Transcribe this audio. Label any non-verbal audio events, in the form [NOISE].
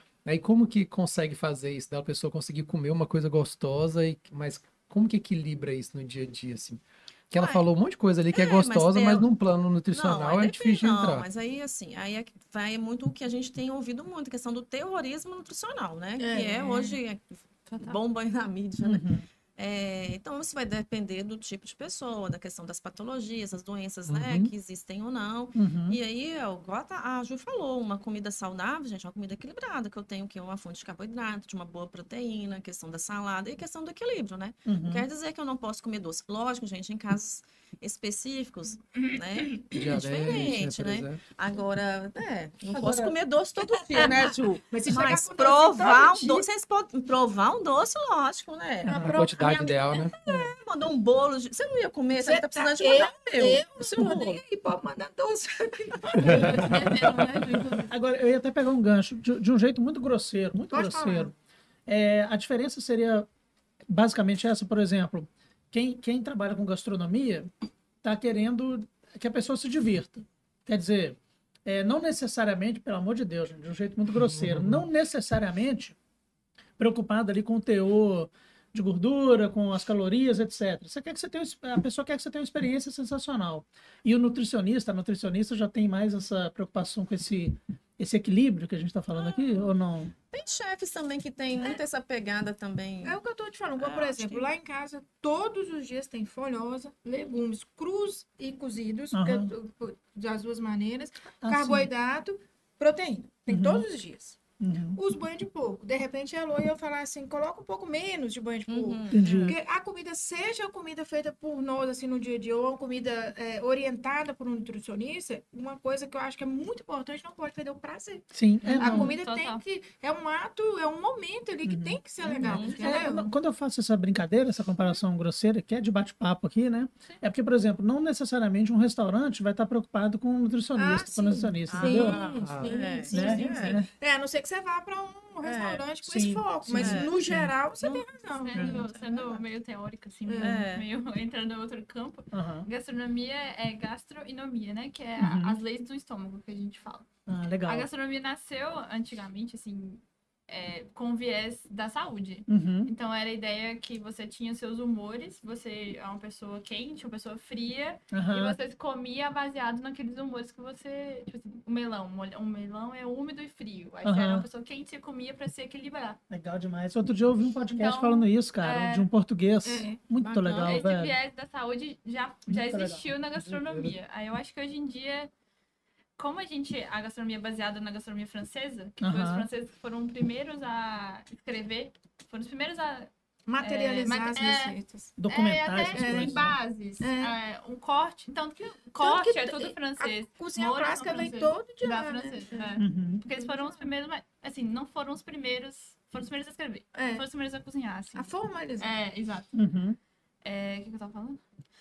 Aí como que consegue fazer isso? Da pessoa conseguir comer uma coisa gostosa e mas como que equilibra isso no dia a dia, assim? Que ela Ué, falou um monte de coisa ali que é, é, mas gostosa, tem mas o- num plano Não, nutricional aí é difícil de depende, entrar. Não, mas aí, assim, aí é que vai muito o que a gente tem ouvido muito, a questão do terrorismo nutricional, né? Que é É. hoje é, Total. bomba aí na mídia, né? Uhum. É, então, isso vai depender do tipo de pessoa, da questão das patologias, das doenças, né? Uhum. Que existem ou não. Uhum. E aí, é o- igual a Ta- a Ju falou, uma comida saudável, gente, é uma comida equilibrada, que eu tenho que uma fonte de carboidrato, de uma boa proteína, questão da salada e questão do equilíbrio, né? Uhum. Não quer dizer que eu não posso comer doce. Lógico, gente, em casos específicos, né? É Diabetes, diferente, por né? exemplo. Agora, é, não posso comer doce todo dia, né, Ju? Mas, se chegar Mas com doce então, provar todo um dia- doce, vocês podem provar um doce, lógico, né? A pro- quantidade minha- ideal, né? Você mandou um bolo, de- você não ia comer, você, Você tá precisando de tá- mandar o meu. é eu o seu Não, nem bolo. aí, pode mandar doce. né, [LAUGHS] Agora, eu ia até pegar um gancho, de, de um jeito muito grosseiro, muito Pode grosseiro. É, a diferença seria basicamente essa, por exemplo, quem, quem trabalha com gastronomia está querendo que a pessoa se divirta. Quer dizer, é, não necessariamente, pelo amor de Deus, gente, de um jeito muito grosseiro, não necessariamente preocupado ali com o teor de gordura, com as calorias, etc. Você quer que você tenha, uma- a pessoa quer que você tenha uma experiência sensacional. E o nutricionista, a nutricionista já tem mais essa preocupação com esse, esse equilíbrio que a gente está falando aqui, ou não? Tem chefes também que tem muito essa pegada também. É o que eu tô te falando. Como, Ah, por acho exemplo, que- lá em casa, todos os dias tem folhosa, legumes crus e cozidos, porque Aham. eu- eu- das duas maneiras, Ah, carboidrato, proteína. Tem Uhum. todos os dias. sim. Uhum. Os banhos de porco. De repente, a Lô ia falar assim, coloca um pouco menos de banho de porco. Uhum. Entendi. Porque a comida, seja a comida feita por nós, assim, no dia a dia, ou uma comida é, orientada por um nutricionista, uma coisa que eu acho que é muito importante, não pode perder o prazer. Sim, é, A não. comida tem Total. que... É um ato, é um momento ali que Uhum. tem que ser legal, Uhum. É, entendeu? não, quando eu faço essa brincadeira, essa comparação grosseira, que é de bate-papo aqui, né? É porque, por exemplo, não necessariamente um restaurante vai estar preocupado com um nutricionista, Ah, com um sim. nutricionista, Ah, entendeu? é. sim, sim, né? sim, sim. É. É, a não ser que você vá para um restaurante com sim, esse foco. Mas sim. no geral, você tem razão. Sendo, sendo meio teórica, assim, É. meio [LAUGHS] entrando em outro campo, Aham. gastronomia é gastronomia, né? Que é a- Uhum. as leis do estômago que a gente fala. Ah, legal. A gastronomia nasceu antigamente, assim, é, com viés da saúde. Uhum. Então era a ideia que você tinha seus humores, você é uma pessoa quente, uma pessoa fria, e Aham. você comia baseado naqueles humores que você. Tipo assim, o melão. molha- O melão é úmido e frio. Aí você era Aham. uma pessoa quente, você comia pra se equilibrar. Legal demais. Outro dia eu ouvi um podcast Então, falando isso, cara, é- de um português. É, Muito bacana. legal, Esse velho. viés da saúde já, já Muito legal. existiu na gastronomia. Aí eu acho que hoje em dia, como a gente. A gastronomia é baseada na gastronomia francesa, que foi os Aham. franceses que foram os primeiros a escrever, foram os primeiros a Materializar mas- as é, receitas. Documentar é, essas até em coisas. né? bases. É. é, um corte. Tanto que corte que é t- tudo francês. A cozinha Moura clássica são vem franceses. todo de da lá, né? francesa. é. Uhum. Porque eles foram os primeiros, mas assim, não foram os primeiros. Foram os primeiros a escrever. É, Foram os primeiros a cozinhar, assim. A formalizar. É, exato. Uhum. É, o que, que eu tava falando?